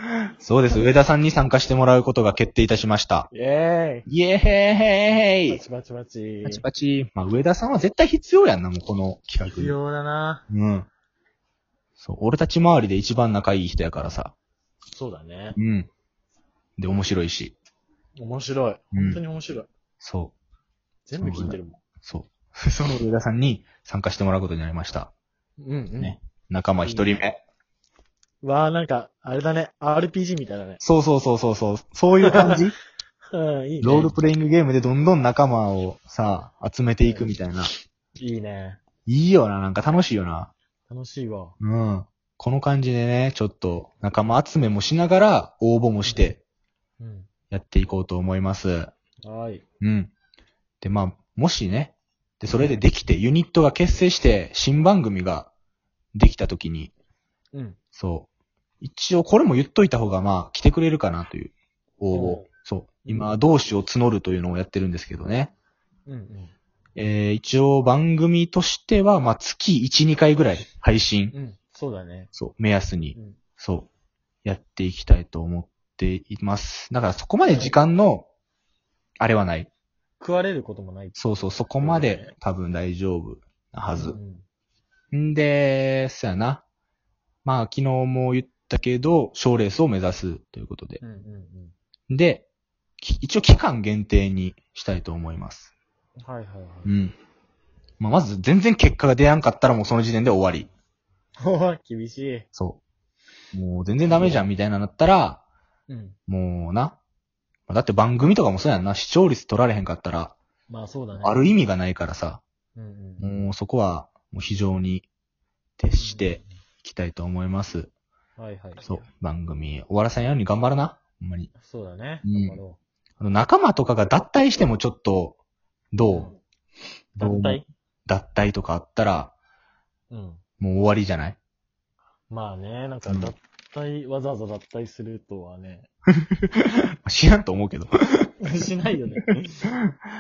そうです。上田さんに参加してもらうことが決定いたしました。イェーイエーイ。イまちまちまちパ。チパチ。まあ、上田さんは絶対必要やんな、もうこの企画必。要だなうん。そう、俺たち周りで一番仲いい人やからさ。そうだね。うん。で、面白いし。面白い。うん本当に面白い。そ全部聞いてるもう、そう。その上田さんに参加してもらうことになりました。ん。うんうん。ね仲間一人目。わあ、なんか、あれだね。RPG みたいだね。そうそうそうそうそう。そういう感じ うん、いいね。ロールプレイングゲームでどんどん仲間をさ、集めていくみたいな。いいね。いいよな、なんか楽しいよな。楽しいわ。うん。この感じでね、ちょっと仲間集めもしながら応募もしてうん。やっていこうと思います。はーい。うん。で、まあ、もしね、で、それでできて、ユニットが結成して、新番組ができたときに、うん。そう。一応、これも言っといた方が、まあ、来てくれるかなという応募うん。そう。今、同志を募るというのをやってるんですけどね。うんうん。えー、一応、番組としては、まあ、月1、2回ぐらい配信、うん。そうだね。そう、目安にう、ん。そう、やっていきたいと思っています。だから、そこまで時間の、あれはない。食われることもない。そうそう、そこまで多分大丈夫なはず。んで、そやな。まあ、昨日も言ったけど、賞レースを目指すということで。うんうんうんで、き一応期間限定にしたいと思います。うん。はいはいはい。うん。まあ、まず全然結果が出やんかったらもうその時点で終わり。おい厳しい。そう。もう全然ダメじゃんみたいなのなったら、うん。もうな。まあだって番組とかもそうやんな。視聴率取られへんかったら、まあそうだね。ある意味がないからさ。うんうん。もうそこは、もう非常に徹していきたいと思います。はいはい。そう。。番組終わらせないように頑張るな。ほんまに。そうだね。うん頑張ろあの、仲間とかが脱退してもちょっと、う。どう脱どう思う退脱退とかあったら、うん。もう終わりじゃない まあね、なんかうん脱退、わざわざ脱退するとはね。知らんと思うけど。 しないよね。